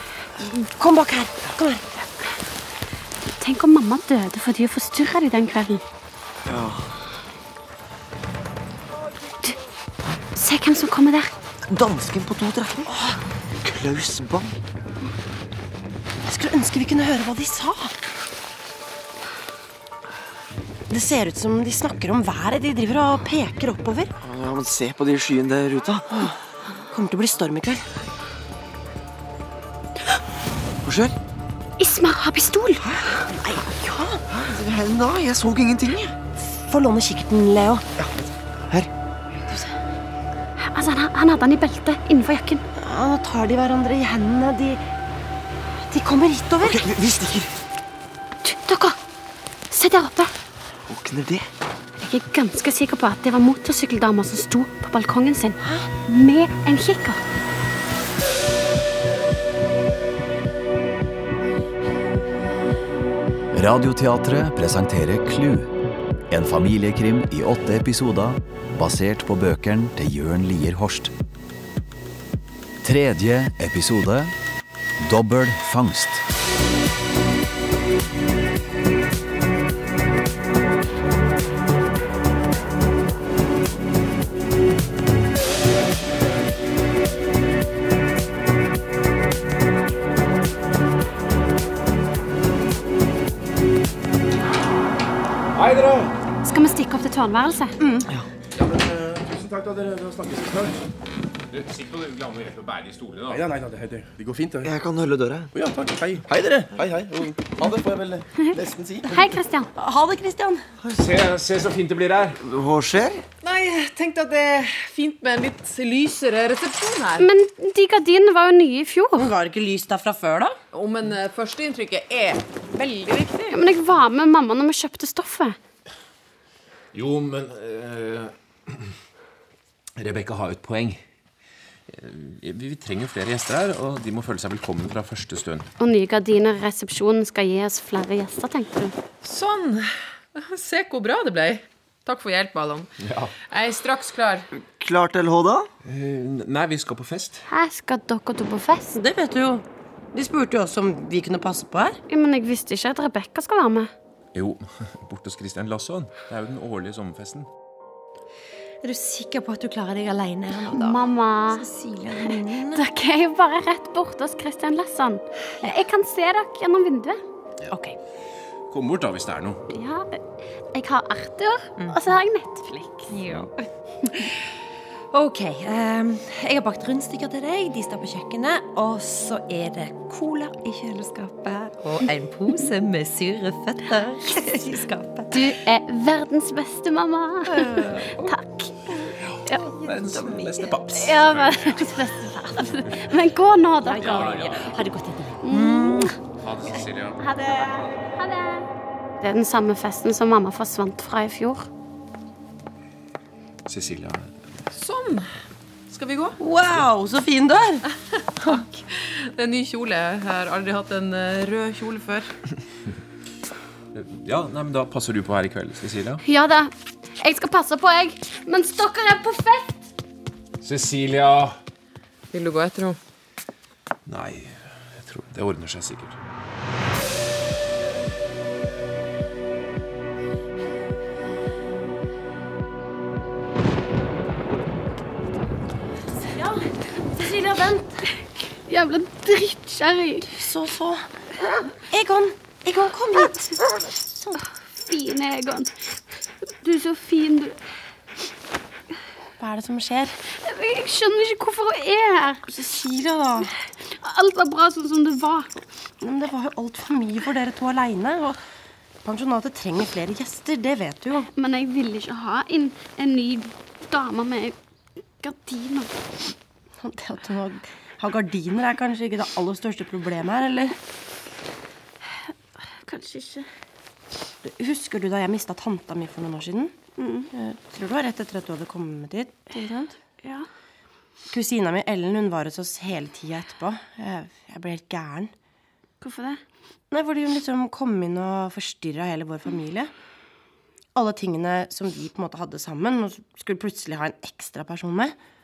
Kom bak her. Kom her. Tenk om mamma døde fordi hun forstyrra de den kvelden. Du, se hvem som kommer der. Dansken på 2,13. Klaus Bang. Jeg skulle ønske vi kunne høre hva de sa. Det ser ut som de snakker om været. De driver og peker oppover. Ja, men se på de skyene der ute. da. Kommer til å bli storm i kveld. Hva skjer? Ismar har pistol. Nei, ja. Nei, nei, jeg så ingenting. jeg. Få låne kikkerten, Leo. Her. Altså, han, han hadde den i beltet innenfor jakken. Ja, nå tar de hverandre i hendene. De, de kommer hitover. Ok, vi, vi stikker. Du, dere! Se der oppe. Våkner det? Jeg er ganske sikker på at det var motorsykkeldamer som sto på balkongen sin med en kikker. Radioteatret presenterer Clou. En familiekrim i åtte episoder basert på bøkene til Jørn Lier Horst. Tredje episode Dobbel fangst. Hei, dere! Skal vi stikke opp til tårnværelset? Tusen takk, da, dere. Vi snakkes vi snart. Du, Sitt på den gamle hjelp å bære de stolene, da. Nei, nei, nei, det, det, det går fint. det. Jeg kan holde døra. Å ja, takk. Hei. Hei, dere. Hei, hei. Og Ha det, får jeg vel nesten si. Hei, Christian. Ha det, Christian. Se, se så fint det blir her. Hva skjer? Nei, jeg tenkte at det er fint med en litt lysere resepsjon her. Men de gardinene var jo nye i fjor. Var det ikke lys der fra før, da? Om men eh, førsteinntrykket er veldig viktig. Ja, men jeg var med mamma når vi kjøpte stoffet. Jo, men uh, Rebekka har jo et poeng. Eh, Vi, vi trenger flere gjester her, og de må føle seg velkommen fra første stund. Og nye gardiner i resepsjonen skal gi oss flere gjester, tenkte du. Sånn. Se hvor bra det ble. Takk for hjelp, Alon. Jeg er straks klar. Klar til H, da? Eh, Nei, vi skal på fest. Her skal dere to på fest. Det vet du jo. De spurte jo oss om vi kunne passe på her. Ja, men jeg visste ikke at Rebekka skal være med. Jo, borte hos Christian Lasson. Det er jo den årlige sommerfesten. Er du sikker på at du klarer deg alene her nå, da? Mamma, Cecilia, venninne. dere er jo bare rett borte hos Christian Lesson. Jeg kan se dere gjennom vinduet. Ok. Kom bort, da, hvis det er noe. Ja, jeg har Arthur, og så har jeg Netflix. Ok, ehm, jeg har bakt rundstykker til deg, de står på kjøkkenet, og så er det cola i kjøleskapet, og en pose med sure føtter i skapet. Du er verdens beste mamma. Takk. Verdens beste paps. Ja, verdens beste far. Men gå nå, dere. Har det gått etter? Ha det, Cecilia. Ha det. Ha det. Det er den samme festen som mamma forsvant fra i fjor. Cecilia, Sånn. Skal vi gå? Wow, så fin du er. Takk. Det er ny kjole. Jeg har aldri hatt en eh, rød kjole før. eh, Ja, nei, men da passer du på her i kveld, Cecilia. Ja da. Jeg skal passe på, jeg. Mens dere er på fest. Cecilia! Vil du gå etter henne? Nei, jeg tror det ordner seg sikkert. Cecilia, vent. Jævla drittkjerring. Så, så. Egon, Egon, kom hit. Fine Egon. Du er så fin, du. Hva er det som skjer? Jeg skjønner ikke hvorfor hun er her. Cecilia, da. Alt var bra sånn som det var. Men det var jo altfor mye for dere to aleine. Og pensjonatet trenger flere gjester, det vet du jo. Men jeg ville ikke ha inn en ny dame med gardiner. Det at hun har- har gardiner, er kanskje ikke det aller største problemet her, eller? Kanskje ikke. Husker du da jeg mista tanta mi for noen år siden? Jeg tror det var rett etter at du hadde kommet hit. ikke sant? Ja. Kusina mi Ellen hun var hos oss hele tida etterpå. Jeg, jeg ble helt gæren. Hvorfor det? Nei, Fordi hun liksom kom inn og forstyrra hele vår familie. alle tingene som vi på en måte hadde sammen, og skulle plutselig ha en ekstra person med.